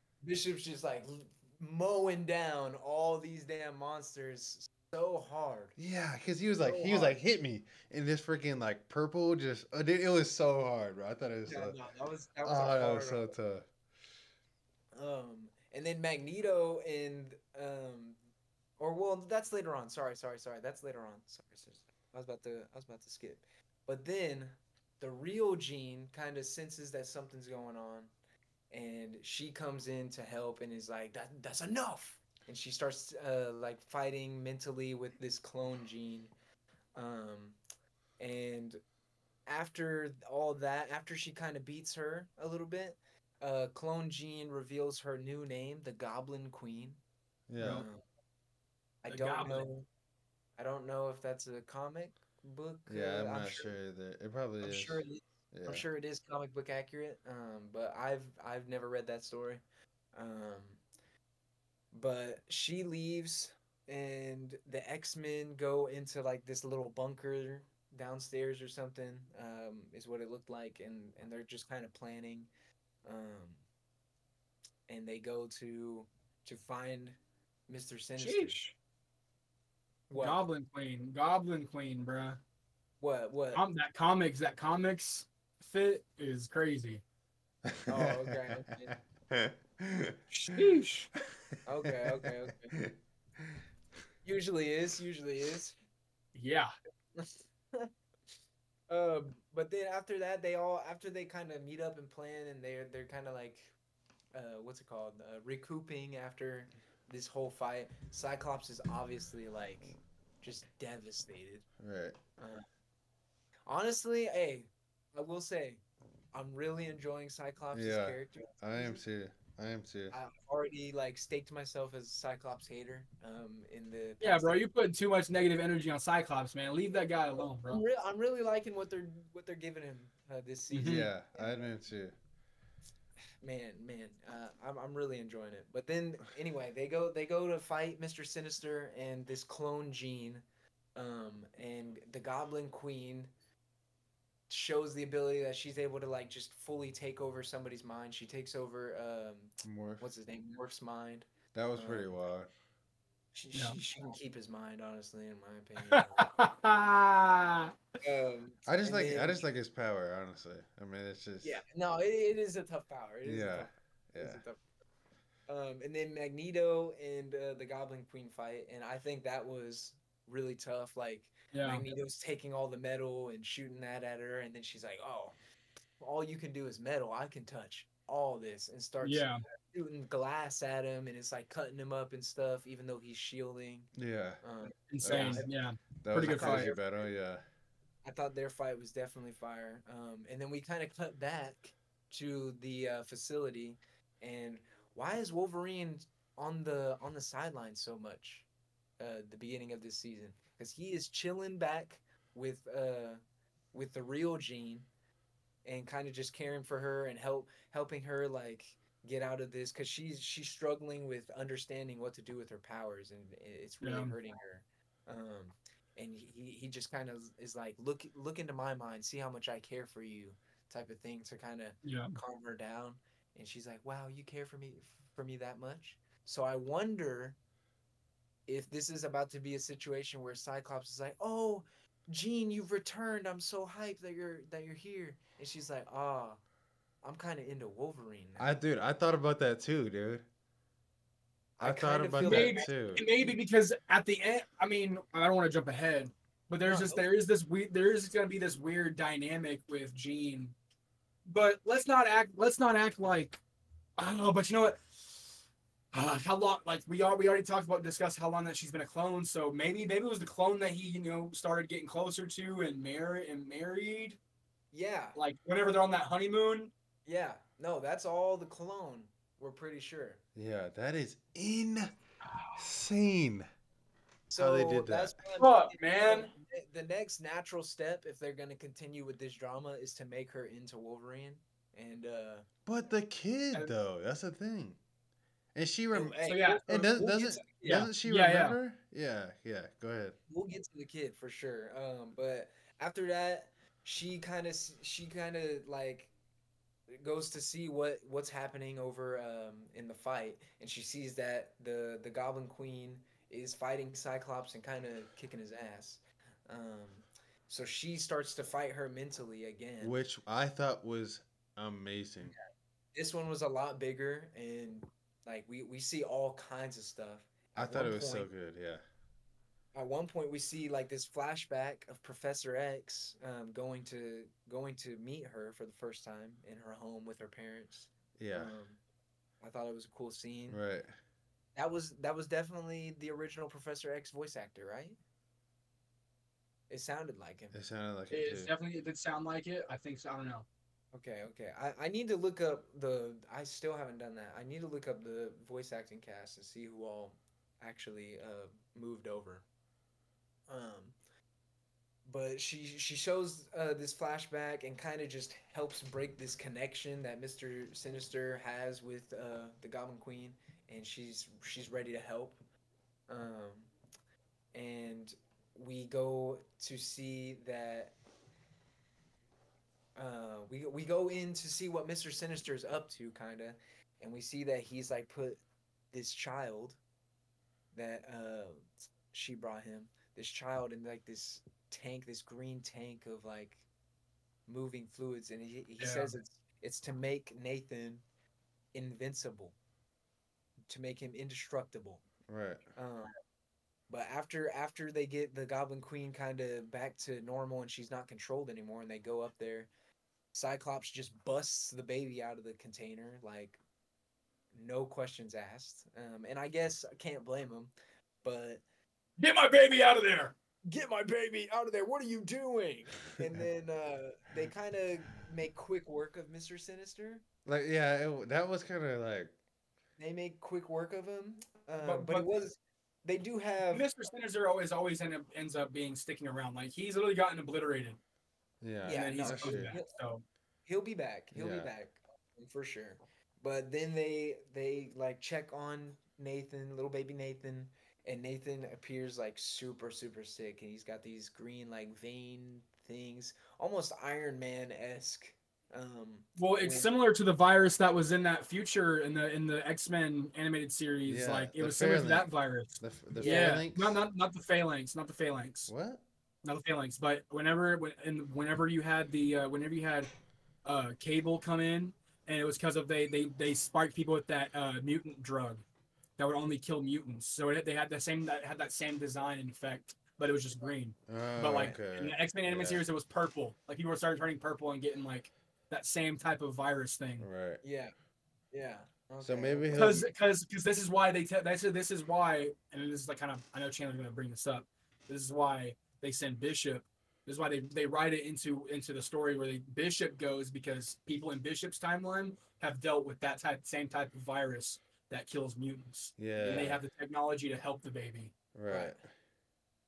Bishop's just like mowing down all these damn monsters so hard. Yeah, because he was like, So he was hard. like, hit me, and this freaking like purple just, uh, dude, it was so hard, bro. I thought it was, Yeah, so, no, that was that oh, was a that was so tough. Um, and then Magneto and um, or well, that's later on. Sorry, sorry, sorry. That's later on. Sorry, sorry, sorry. I was about to, I was about to skip. But then the real Jean kind of senses that something's going on, and she comes in to help and is like, "That, that's enough." And she starts uh, like fighting mentally with this clone Jean. Um, and after all that, after she kind of beats her a little bit, uh, Clone Jean reveals her new name, the Goblin Queen. Yeah, Um, I The don't Goblin. know. I don't know if that's a comic book. yeah, uh, I'm not sure. sure either. It probably I'm is. sure. It is, yeah. I'm sure it is comic book accurate. Um, but I've I've never read that story. Um, but she leaves, and the X Men go into like this little bunker downstairs or something. Um, is what it looked like, and and they're just kind of planning. Um, and they go to to find Mister Sinister. Sheesh. What? Goblin Queen, Goblin Queen, bruh. What? What? Um, that comics, that comics fit is crazy. Oh, okay, okay. Sheesh. Okay, okay, okay. Usually is. Usually is. Yeah. Um, but then after that, they all after they kind of meet up and plan, and they're they're kind of like, uh, what's it called? Uh, recouping after this whole fight. Cyclops is obviously like just devastated. Right. Honestly, hey, I will say, I'm really enjoying Cyclops' Yeah, character. I am too. I am too. I've already like staked myself as a Cyclops hater. Um, in the Yeah, bro, you're putting too much negative energy on Cyclops, man. Leave that guy alone, bro. I'm, bro. re- I'm really liking what they're what they're giving him uh, this season. Yeah, I am too. Man, man, uh, I'm I'm really enjoying it. But then anyway, they go they go to fight Mister Sinister and this clone Jean, um, and the Goblin Queen shows the ability that she's able to like just fully take over somebody's mind. She takes over um, Morph. what's his name, Morph's mind. That was pretty wild. She, Yeah. she, she can keep his mind, honestly, in my opinion. um, I just and like I just like his power, honestly. I mean, it's just Yeah, no, it, it is a tough power. It is Yeah, tough yeah. It's a tough- Um, and then Magneto and uh, the Goblin Queen fight, and I think that was really tough. Like yeah. Magneto's taking all the metal and shooting that at her, and then she's like, "Oh, all you can do is metal. I can touch all this," and starts Yeah. Shooting glass at him, and it's like cutting him up and stuff, even though he's shielding. Yeah, Um, Insane. Yeah. Yeah. that Pretty was good fight. crazy battle. Yeah, I thought their fight was definitely fire. Um, and then we kind of cut back to the uh, facility, and why is Wolverine on the on the sideline so much? Uh, the beginning of this season, because he is chilling back with uh with the real Jean, and kind of just caring for her and help helping her like get out of this because she's she's struggling with understanding what to do with her powers and it's really Yeah. hurting her. Um, and he, he just kind of is like look look into my mind see how much i care for you type of thing to kind of Yeah. calm her down and she's like wow you care for me for me that much so i wonder if this is about to be a situation where cyclops is like oh Jean, you've returned. I'm so hyped that you're that you're here. And she's like, "Ah, I'm kind of into Wolverine." Now. I dude, I thought about that too, dude. I, thought about that Maybe- too. Maybe because at the end, I mean, I don't want to jump ahead, but there's No, just there is this weird there is going to be this weird dynamic with Jean. But let's not act let's not act like I don't know. but you know what? Uh, how long? Like we are, we already talked about discussed how long that she's been a clone. So maybe, maybe it was the clone that he, you know, started getting closer to and married and married. yeah, Like whenever they're on that honeymoon. Yeah. No, that's all the clone. We're pretty sure. Yeah, that is insane. So How they did that's that. Fuck, man. The next natural step, if they're gonna continue with this drama, is to make her into Wolverine. And uh, But the kid And- though, that's the thing. And she rem- So, yeah, and does, we'll doesn't to- Yeah. doesn't she Yeah, yeah. remember? Yeah. yeah, Go ahead. we'll get to the kid for sure. Um, but after that, she kind of she kind of like goes to see what what's happening over um in the fight, and she sees that the the Goblin Queen is fighting Cyclops and kind of kicking his ass. Um, so she starts to fight her mentally again. Which I thought was amazing. this one was a lot bigger and like we we see all kinds of stuff. I thought it was so good. Yeah. At one point we see like this flashback of Professor X um, going to going to meet her for the first time in her home with her parents. Yeah. Um, I thought it was a cool scene. Right. That was that was definitely the original Professor X voice actor, right? It sounded like him. It sounded like it It too. definitely it did sound like it. I think so. I don't know. Okay, okay. I, I need to look up the. I still haven't done that. I need to look up the voice acting cast and see who all actually uh, moved over. Um, but she she shows uh, this flashback and kind of just helps break this connection that Mister Sinister has with uh, the Goblin Queen, and she's she's ready to help. Um, and we go to see that uh, we we go in to see what Mister Sinister is up to, kind of, and we see that he's like put this child that uh, she brought him, this child in like this tank, this green tank of like moving fluids, and he, he Yeah. says it's it's to make Nathan invincible, to make him indestructible. Right. Um, but after after they get the Goblin Queen kind of back to normal and she's not controlled anymore, and they go up there, Cyclops just busts the baby out of the container like no questions asked. Um, and I guess I can't blame him, but Get my baby out of there. Get my baby out of there. What are you doing? And then uh, they kind of make quick work of Mister Sinister. like yeah, it, that was kind of like They make quick work of him, uh, But- but, but- it was. They do have. Mr. Sinister always always end up, ends up being sticking around. Like he's literally gotten obliterated. yeah, Yeah, and then he's no, that's coming true. back, so He'll be back. He'll Yeah. be back for sure. But then they they like check on Nathan, little baby Nathan, and Nathan appears like super super sick, and he's got these green like vein things, almost Iron Man esque. Um, Well, it's when- similar to the virus that was in that future in the in the X Men animated series. Yeah, like it was similar to that virus. the the yeah, phalanx. not not not the phalanx, not the phalanx, what? not the phalanx. But whenever when and whenever you had the uh, whenever you had uh, Cable come in, and it was because of they they they sparked people with that uh, mutant drug that would only kill mutants. So it, they had the same that had that same design and effect, but it was just green. Oh, But like okay. in the X Men animated Yeah. series, it was purple. Like people were starting turning purple and getting like that same type of virus thing. right. yeah, yeah. So maybe because because because this is why they te- this is this is why and this is like kind of I know Chandler's gonna bring this up. This is why they send Bishop. This is why they they write it into into the story where the Bishop goes because people in Bishop's timeline have dealt with that type same type of virus that kills mutants. Yeah. And they have the technology to help the baby. right.